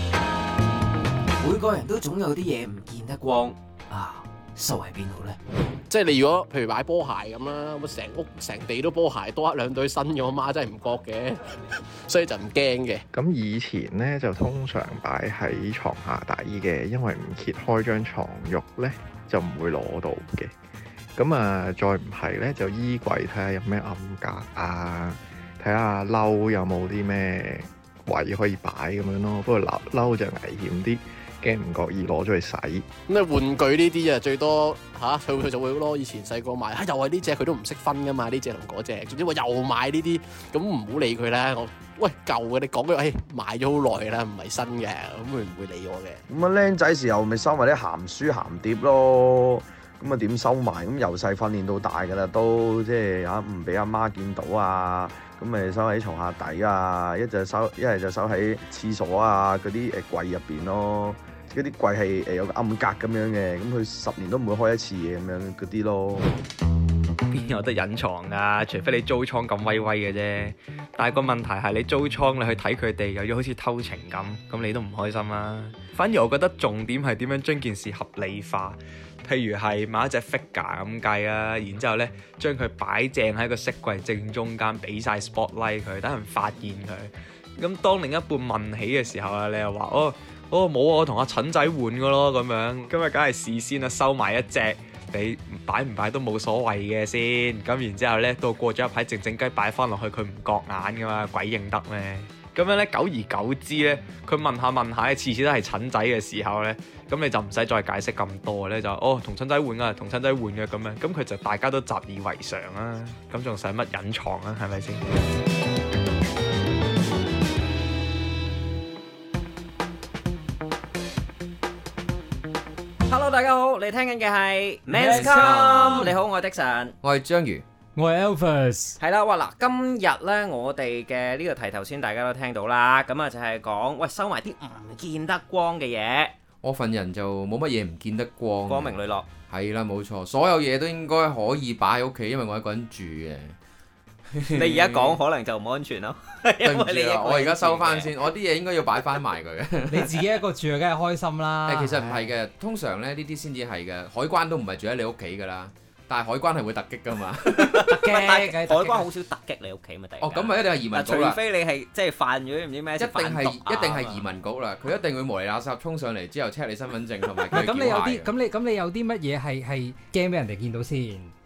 每個人都總有啲嘢唔見得光啊，收喺邊好呢？即係你如果譬如買波鞋咁啦，咁啊成屋成地都波鞋，多一兩對新嘅，我媽真係唔覺嘅， 所以就唔驚嘅。咁以前呢，就通常擺喺床下底嘅，因為唔揭開張床褥呢，就唔會攞到嘅。咁啊，再唔係呢，就衣櫃睇下有咩暗格啊，睇下褸有冇啲咩位可以擺咁樣咯。不過褸褸就危險啲，驚唔覺意攞咗去洗。咁你玩具呢啲啊，最多吓佢佢就會咯。以前細個買，啊又係呢只，佢都唔識分噶嘛，呢只同嗰只。總之我又買呢啲，咁唔好理佢啦。我喂舊嘅，你講佢，誒買咗好耐啦，唔係新嘅，咁佢唔會理我嘅。咁啊，僆仔時候咪收埋啲鹹書鹹碟咯。咁啊點收埋？咁由細訓練到大㗎啦，都即係嚇唔俾阿媽見到啊。咁咪收喺床下底啊，一隻收一係就收喺廁所啊嗰啲誒櫃入邊咯。嗰啲櫃係誒有個暗格咁樣嘅，咁佢十年都唔會開一次嘢咁樣嗰啲咯。邊有得隱藏啊？ 除非你租倉咁威威嘅啫。但係個問題係你租倉你去睇佢哋，又要好似偷情咁，咁你都唔開心啦。反而我覺得重點係點樣將件事合理化。譬如係買一隻 figure 咁計啊，然之後呢，將佢擺正喺個飾櫃正中間，俾晒 spotlight 佢，等人發現佢。咁當另一半問起嘅時候啊，你又話哦，哦冇啊，我同阿陳仔換噶咯咁樣，咁啊梗係事先啊收埋一隻。你擺唔擺都冇所謂嘅先，咁然之後呢，到過咗一排靜靜雞擺翻落去，佢唔覺眼噶嘛，鬼認得咩？咁樣呢，久而久之呢，佢問下問下，次次都係陳仔嘅時候呢，咁你就唔使再解釋咁多咧，就哦同陳仔換啊，同陳仔換嘅咁樣，咁佢就大家都習以為常啦，咁仲使乜隱藏啊？係咪先？ Hello，大家好，你聽緊嘅係 Men's Men's Come Come，你好，我係 Dixon。我係章魚，我係 Alphas，係啦，哇嗱，今日咧我哋嘅呢個題頭先大家都聽到啦，咁啊就係講喂收埋啲唔見得光嘅嘢，我份人就冇乜嘢唔見得光。光明磊落。係啦，冇錯，所有嘢都應該可以擺喺屋企，因為我一個人住嘅。你而家講可能就唔安全咯， 因對唔為你一住個人啊，我而家收翻住嘅。先，我啲嘢應該要擺翻埋佢。 你自己一個住梗係開心啦。誒，其實唔係嘅，通常咧呢啲先至係嘅，海關都唔係住喺你屋企噶啦，但係海關係會突擊 噶嘛。嘅，喂但係梗係海突擊關好少突擊你屋企咪突然間哦，咁咪一定係移民嗱，局除啦，非你係即係犯咗唔知咩，一定係販毒啊一定係移。民局啦，佢一定會無理垃圾衝上嚟之後 check 你身份證同埋唔係佢咁你有啲嘅咁你咁你有啲乜嘢係係驚俾人哋見到先？